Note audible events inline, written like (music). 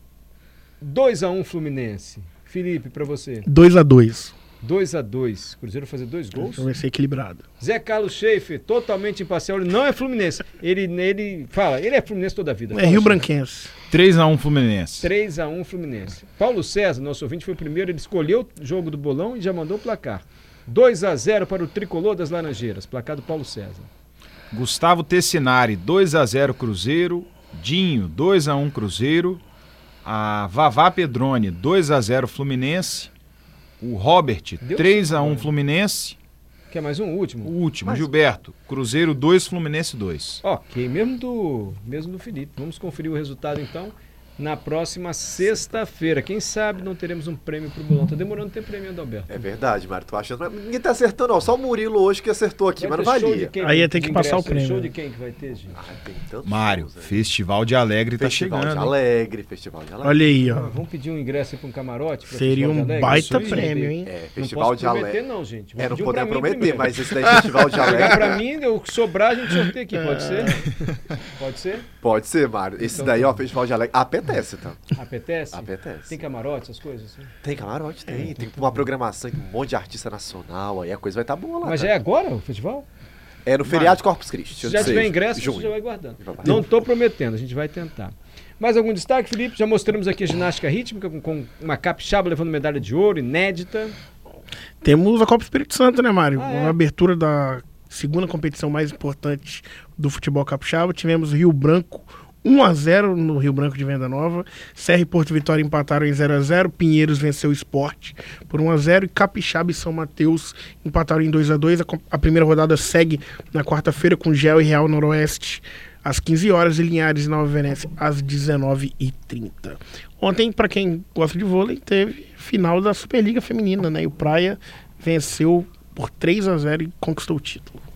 2x1 Fluminense. Felipe, pra você. 2x2. 2x2. Cruzeiro fazer dois gols. Vai ser é equilibrado. Zé Carlos Schaefer, totalmente imparcial. Ele não é Fluminense. Ele, ele fala, ele é Fluminense toda a vida. É Fala, Rio Schaefer. Branquense. 3x1 Fluminense. 3x1 Fluminense. Paulo César, nosso ouvinte, foi o primeiro. Ele escolheu o jogo do bolão e já mandou o placar. 2x0 para o tricolor das Laranjeiras. Placar do Paulo César. Gustavo Tessinari, 2x0 Cruzeiro. Dinho, 2x1 Cruzeiro. A Vavá Pedrone, 2x0 Fluminense. O Robert, Deus 3x1 Fluminense. Quer mais um O último? último, Mas- Gilberto, Cruzeiro 2, Fluminense 2. Ok, mesmo do, mesmo do Felipe. Vamos conferir o resultado então. na próxima sexta-feira. Quem sabe não teremos um prêmio pro Bolão. Tá demorando ter prêmio, Adalberto. É verdade, Mário, tu achando. mas Ninguém tá acertando, não. Só o Murilo hoje que acertou aqui, mas não ter show de valia. quem Aí ia ter de que passar o ingresso? prêmio. né? Show de quem que vai ter, gente? Ah, tem tantos Mário, shows aí. Festival de Alegre Festival tá de chegando. Alegre, Festival de Alegre. Olha aí, Ah, ó. Vamos pedir um ingresso aí pra um camarote? pra Seria Festival de um Alegre? baita Isso aí, prêmio, hein? É, Não Festival posso de prometer, Alegre. não, gente. Vou É, não pedir um pra podemos mim prometer, primeiro. mas esse daí é (laughs) Festival de Pegar Alegre. pra mim, o que sobrar a gente sorteia aqui, pode ser? (laughs) Pode ser? Pode ser, Mário. Esse Então daí, ó, Festival de Alegre. Apetece, tá? Apetece? Apetece. Tem camarote, essas coisas? assim? Tem camarote? Tem. Tem uma programação, tem um monte de artista nacional, aí a coisa vai estar boa lá. Mas tá? já é agora o festival? É no feriado de Corpus Christi. Se já tiver 16 de ingresso, junho. você já vai guardando. Vai lá. Não estou prometendo, a gente vai tentar. Mais algum destaque, Felipe? Já mostramos aqui a ginástica rítmica com, com uma capixaba levando medalha de ouro, inédita. Temos a Copa Espírito Santo, né, Mário? Ah, A é? abertura da segunda competição mais importante do futebol capixaba. Tivemos Rio Branco 1 a 0 no Rio Branco de Venda Nova. Serra e Porto Vitória empataram em 0 a 0 Pinheiros venceu o esporte por 1 a 0 E Capixaba e São Mateus empataram em 2 a 2 A, com- a primeira rodada segue na quarta-feira com Gel e Real Noroeste às 15 horas e Linhares e Nova Venécia às 19h30. Ontem, para quem gosta de vôlei, teve final da Superliga Feminina, né? E o Praia venceu por 3 a 0 e conquistou o título.